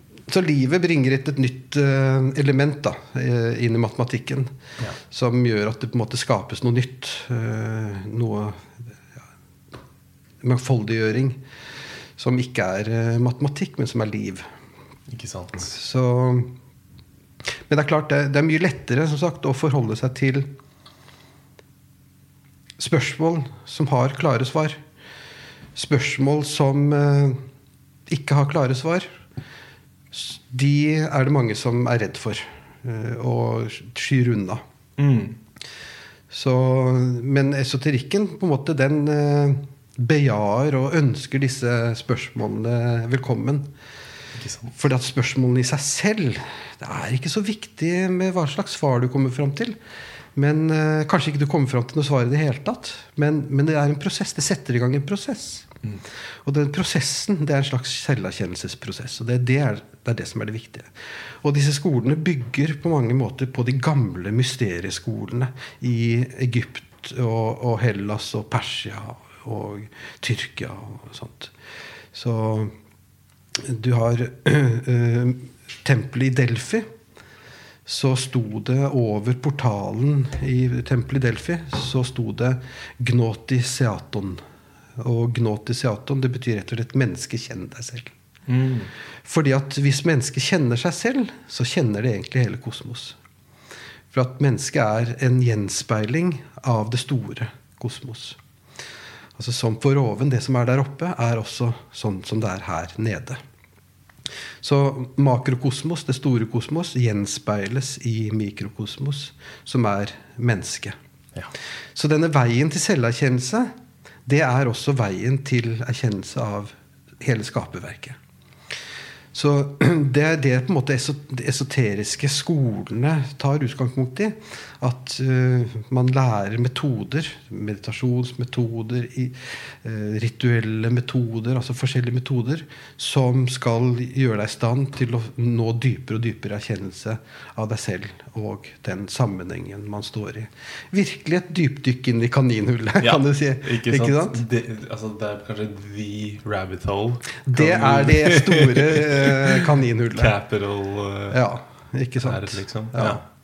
så livet bringer et, et nytt eh, element da, eh, inn i matematikken. Ja. Som gjør at det på en måte skapes noe nytt. Noe ja, mangfoldiggjøring. Som ikke er matematikk, men som er liv. Ikke sant. Så, men det er klart, det, det er mye lettere som sagt, å forholde seg til spørsmål som har klare svar. Spørsmål som ikke har klare svar, de er det mange som er redd for eh, og skyr unna. Mm. Så, men esoterikken på en måte den eh, bejaer og ønsker disse spørsmålene velkommen. Fordi at spørsmålene i seg selv Det er ikke så viktig med hva slags svar du kommer fram til. Men eh, Kanskje ikke du kommer fram til noe svar i det hele tatt. Men, men det er en prosess. Det setter i gang en prosess. Og den prosessen det er en slags selverkjennelsesprosess. Og det, det, er, det er det som er det viktige. Og disse skolene bygger på mange måter på de gamle mysterieskolene i Egypt og, og Hellas og Persia og Tyrkia og sånt. Så du har øh, tempelet i Delfi. Så sto det over portalen i tempelet i Delfi så sto det Gnoti Seaton. Og Gnoti Seaton det betyr rett og slett 'menneske, kjenn deg selv'. Mm. Fordi at hvis mennesket kjenner seg selv, så kjenner det egentlig hele kosmos. For at mennesket er en gjenspeiling av det store kosmos. Altså Som for oven, det som er der oppe, er også sånn som det er her nede. Så makrokosmos, det store kosmos, gjenspeiles i mikrokosmos, som er mennesket. Ja. Så denne veien til selverkjennelse, det er også veien til erkjennelse av hele skaperverket. Så det er det på en måte esoteriske skolene tar utgangspunkt i. At uh, man lærer metoder, meditasjonsmetoder, i, uh, rituelle metoder, altså forskjellige metoder, som skal gjøre deg i stand til å nå dypere og dypere erkjennelse av deg selv og den sammenhengen man står i. Virkelig et dypdykk inn i kaninhullet, Ja, kan du si. Ikke sant? Det, altså, det er kanskje the rabbit hole. Det er det store kaninhullet. Capital uh, Ja, ikke sant. er det liksom. Ja.